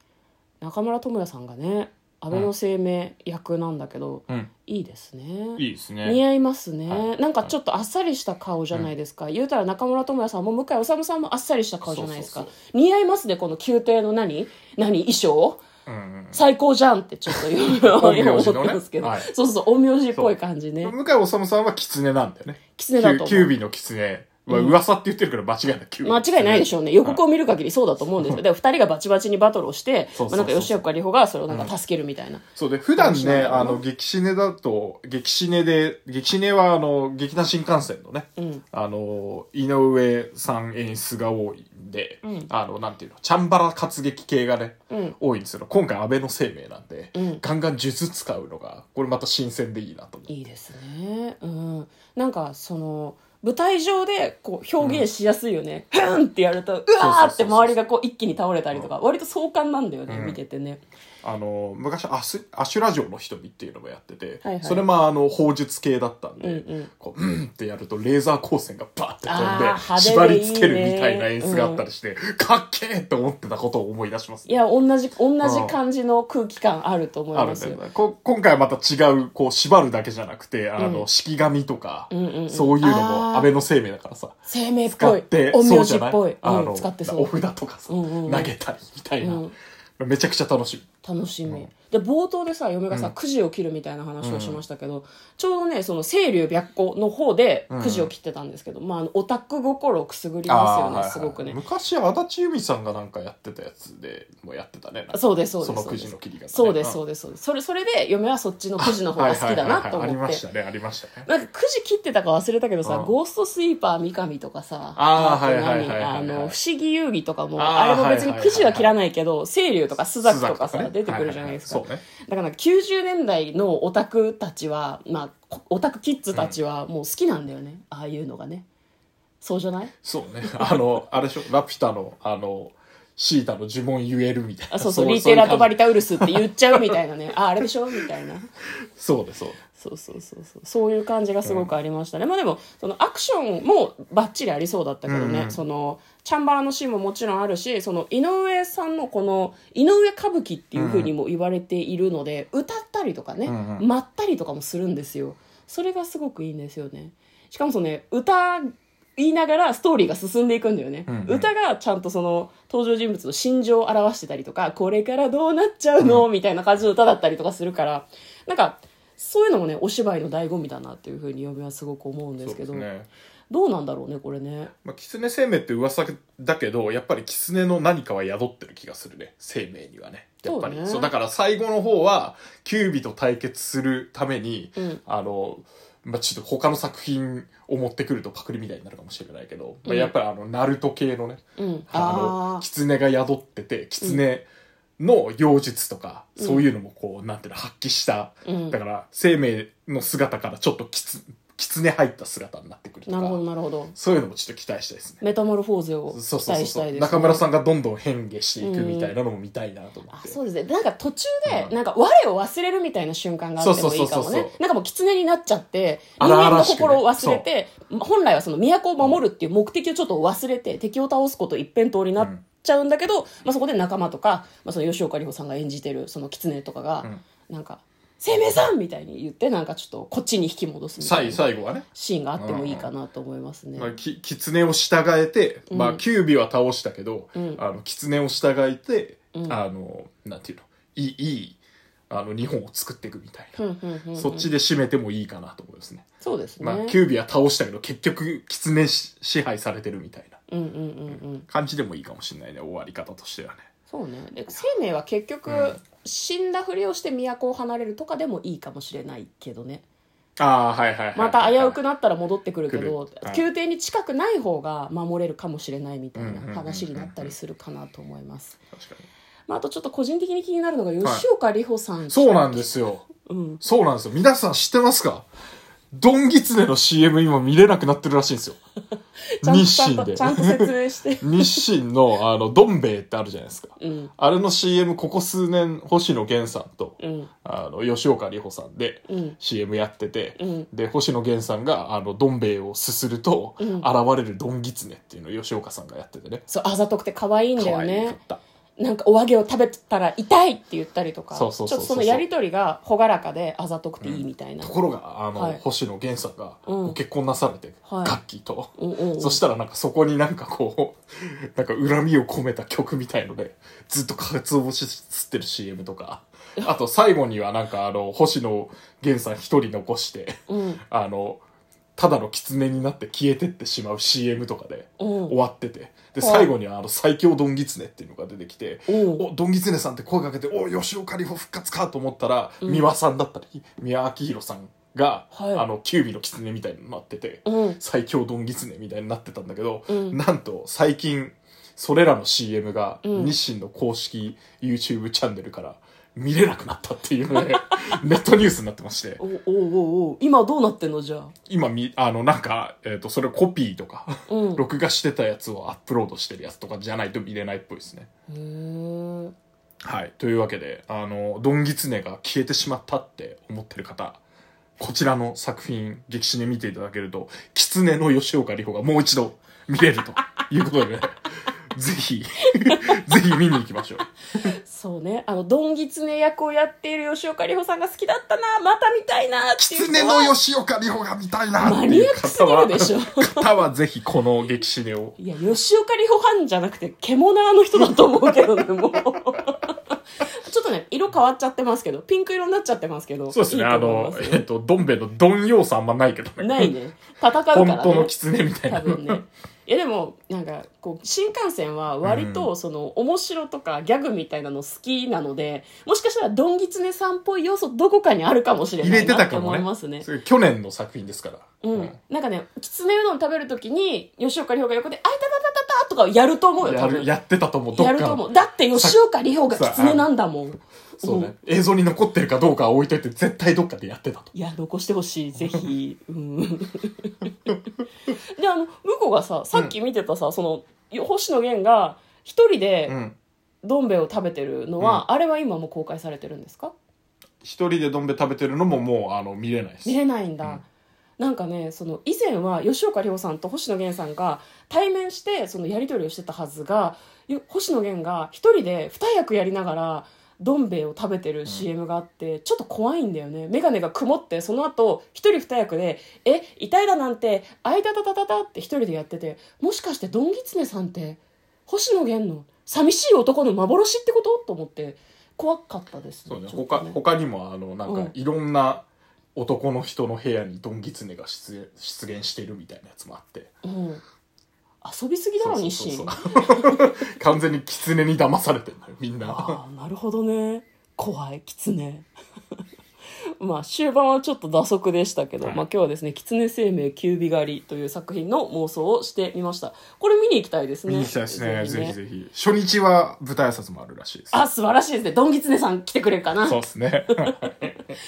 中村智也さんがね安倍の生命役なんだけど、うんいいですねいいです似ね合いますね、はいなんかちょっとあっさりした顔じゃないですか、言うたら中村智也さんも向井理さんもあっさりした顔じゃないですかそう似合いますねこの宮廷の何何衣装うんうん最高じゃんってちょっと言う陰陽師の思っねてますけど、はいそうそう陰陽師っぽい感じね向井治さんは狐なんだよね狐だとキ思うュービーの狐は噂って言ってるから間違いないキュービー間の狐違いないでしょうね予告を見る限りそうだと思うんですよ、で2人がバチバチにバトルをして まそうそあうそうなんか吉岡里帆がそれをなんか助けるみたいな、そうで、普段そうなんだね、よなあの、激死ねだと、激死ねで、激死ねはあの、劇団新幹線のね、うんあの、井上さん演出が多いんで、んあの、なんていうの、チャンバラ活劇系がね、うん多いんですけど、今回安倍の生命なんで、うんガンガン術使うのが、これまた新鮮でいいなと思う。いいですね。うん。なんかその舞台上でこう表現しやすいよね。ふ、んってやるとうわーってそうそうそうそう周りがこう一気に倒れたりとか、割と壮観なんだよね、見ててね。あの、昔アス、アシュラ城の瞳っていうのもやってて、はいはいそれもあの、砲術系だったんで、うんうんこう、うんってやると、レーザー光線がバーってあー派手で飛んで、縛り付けるみたいな演出があいいねったりして、かっけーって思ってたことを思い出しますいや同じ同じ感じの空気感あると思いあるまんすだよよ。ね。こ今回はまた違う、こう、縛るだけじゃなくて、あの、式紙とか、んうんうんそういうのあーも、安倍の生命だからさ、生命っ使ぽっい。て、陰そう陽じ師ゃっないぽい。あうん、の、使ってそおう。札とかさ、うんうんうん投げたりみたいな、うんめちゃくちゃ楽しみ。楽しみ、で冒頭でさ嫁がさ、うんくじを切るみたいな話をしましたけど、ちょうどねその清流白虎の方でうんくじを切ってたんですけど、まああのオタク心をくすぐりあますよーね、はいはいすごくね昔、足立由美さんがなんかやってたやつでもやってたね。なんかそうですそうですそのくじの切り方ねそうですうんそうですそうですそれそれで嫁はそっちのくじの方が好きだなとはいはいはいはいあり思っまてしたね、ありましたね。なんかくじ切ってたか忘れたけどさ、うんゴーストスイーパー三上とかさ、あーと何はいはいはいはいはいあの、不思議遊戯とかも、あーあれも別にはいはいはくいじは切らないけど、清流とかスザクとかスザさ、ね出てくるじゃないですはかは。はそうね。だから90年代のオタクたちは、まあ、こオタクキッズたちはもう好きなんだよね、ああいうのがね。そうじゃないそうね。 あの、あれでしょ、ラピュタの、あの、シータの呪文言えるみたいな。あそうそう、リテラトバリタウルスって言っちゃうみたいなね。あ、あれでしょみたいな。そうです、そうです。そうそうそうそうそういう感じがすごくありましたね、まあでもそのアクションもバッチリありそうだったけどね、うんうんそのチャンバラのシーンももちろんあるしその井上さんのこの井上歌舞伎っていうふうにも言われているので、歌ったりとかね、うんうんまったりとかもするんですよそれがすごくいいんですよねしかもそのね歌言いながらストーリーが進んでいくんだよね、うんうん歌がちゃんとその登場人物の心情を表してたりとかこれからどうなっちゃうの、みたいな感じの歌だったりとかするからなんかそういうのもねお芝居の醍醐味だなっていうふうに嫁はすごく思うんですけどそうですね。どうなんだろうねこれねまあ、狐生命って噂だけど、やっぱり狐の何かは宿ってる気がするね。生命にはね。やっぱり。そそうう,、ねだから最後の方は、キュービと対決するために、うんあの、まあ、ちょっと他の作品を持ってくるとパクリみたいになるかもしれないけど、うまあ、んやっぱりあの、ナルト系のね、うんああの、ー狐が宿ってて、狐の妖術とか、うんそういうのもこう、なんていうの、発揮した。うんだから、生命の姿からちょっときつ、狐入った姿になってくるとなるほどか、なるほどそういうのもちょっと期待したいですね。メタモルフォーゼを期そうそうそ待うしたそいうです中村さんがどんどん変化していくみたいなのも見たいなと思っあて、そうですねなんか途中で、うんなんか我を忘れるみたいな瞬間があってもいいかもねそうそうそうそうなんかもう狐になっちゃって人荒間の々しくね心を忘れて、本来はその都を守るっていう目的をちょっと忘れて、敵を倒すこと一辺倒になっちゃうんだけど、まあ、そこで仲間とか、まあ、その吉岡里帆さんが演じてるその狐とかが、うんなんか「生命さん!」みたいに言ってなんかちょっとこっちに引き戻すみたさいいな最後はね、シーンがあってもいいかなと思いますね。まあ、き狐を従えて、まうあんキュービは倒したけど、うんあの狐を従えて、うんあのなんていうのいいいいあの日本を作っていくみたいうんな、うんうんうんそっちで締めてもいいかなと思いますね、そうですね、まあ、キュービは倒したけど結局狐し支配されてるみたいなうんうんうんうん感じでもいいかもしれないね終わり方としてはねそうねで生命は結局、うん死んだふりをして都を離れるとかでもいいかもしれないけどねああはいはいはいまた危うくなったら戻ってくるけど、来るはい宮廷に近くない方が守れるかもしれないみたいうんうんうんうなん話になったりするかなと思います、確かまあ、あとちょっと個人的に気になるのが吉岡里帆さん、にそうなんですようんそうなんですよ。皆さん知ってますかドンギツネの CM 今見れなくなってるらしいんですよ。 ちゃんと日ちゃん清とでち。ゃんと説明して 日清のあの、どん兵衛ってあるじゃないですか。うんあれの CM ここ数年星野源さんと、うんあの、吉岡里帆さんでうん CM やってて、うんで、星野源さんがあの、どん兵衛をすすると、うん現れるドンギツネっていうのを吉岡さんがやっててね。そうあざとくて可愛いんだ可よ愛かねった。なんかお揚げを食べたら痛いって言ったりとかそうそうそうそうちょっとそのやりとりが朗らかであざとくていいみたいな、ところが、あの、はい星野源さんがうんご結婚なされて、はいガッキーと。うんうんうんそしたらなんかそこになんかこう、なんか恨みを込めた曲みたいので、ずっとかつお節吸ってる CM とか、あと最後にはなんかあの、星野源さん一人残して、うんあの、ただの狐になって消えてってしまう CM とかでうん終わってて、で、はい最後にはあの、最強ドンギツネっていうのが出てきて、うんお、ドンギツネさんって声かけて、お、吉岡里帆復活かと思ったら、三輪さんだったり、三輪明宏さんが、はいあの、キュービの狐みたいになってて、うん最強ドンギツネみたいになってたんだけど、うんなんと最近それらの CM がうん日清の公式 YouTube チャンネルから見れなくなったってい うのでネットニュースになってましておおおお今どうなってんのじゃあ今みあのなんか、えー、とそれをコピーとか、うん録画してたやつをアップロードしてるやつとかじゃないと見れないっぽいですね。へーはい、というわけであのドンギツネが消えてしまったって思ってる方こちらの作品激死で見ていただけると狐の吉岡里帆がもう一度見れるということでね ぜひ ぜひ見に行きましょうそうねあのドンギツネ役をやっている吉岡里帆さんが好きだったなまた見たいなっていう狐人のは吉岡里帆が見たいなっマてニいアうックす方ぎはるでしょ 方はぜひこの激死ねを いや吉岡里帆ファンじゃなくて獣の人だと思うけどねもうちょっとね、色変わっちゃってますけど、ピンク色になっちゃってますけど、そうですね、いいとあ思いのます、えっと、どん兵衛のどん要素あんまないけどね。ないね。戦うからね。本当の狐みたい多な。分ねいやでもなんかこう新幹線は割うとその面白とかギャグみたいなの好きなのでもしかしたらドンギツネさんっぽい要素どこかにあるかもしれ入なれいてなたってかも思ね。いますね。それ去年の作品ですから。うん、なんかねきつねうどん食べるときに吉岡里帆が横で「あいたたたたた」とかやると思うよや多る分やってたと思う、どっやかるとの思うだって吉岡里帆がきつねなんだもんそうね。映像に残ってるかどうかは置いといて、絶対どっかでやってたと。いや残してほしいぜひうんであの向こうがささっき見てたさ、そのよ星野源が一人で、うん。どん兵衛を食べてるのは、あれは今もう公開されてるんですか一人でどん兵衛食べてるのももう、あの、見れないです。見れないんだ、うんなんかねその以前は吉岡里帆さんと星野源さんが対面してそのやり取りをしてたはずがよ星野源が一人で二役やりながらどん兵衛を食べてる CM があって、ちょっと怖いんだよね眼鏡が曇ってその後一人二役で「え遺体だなんてあいたたたたた」って一人でやっててもしかしてどんぎつねさんって星野源の寂しい男の幻ってことと思って怖かったですそうね。ちょっと他、他にも、あの、なんうかん、いろんな男の人の部屋にドンギツネが出現出現しているみたいなやつもあって。うん、遊びすぎだろそう西そうンそうそう 完全に狐に騙されてるのよみ んなああなるほどね怖い狐 まあ終盤はちょっと打足でしたけど、はいまあ、今日はですね「狐生命キュービ狩り」という作品の妄想をしてみましたこれ見に行きたいですね見に行きたいですねぜひひぜひ初日は舞台挨拶もあるらしいですあ素晴らしいですねドンギツネさん来てくれるかなそうです ね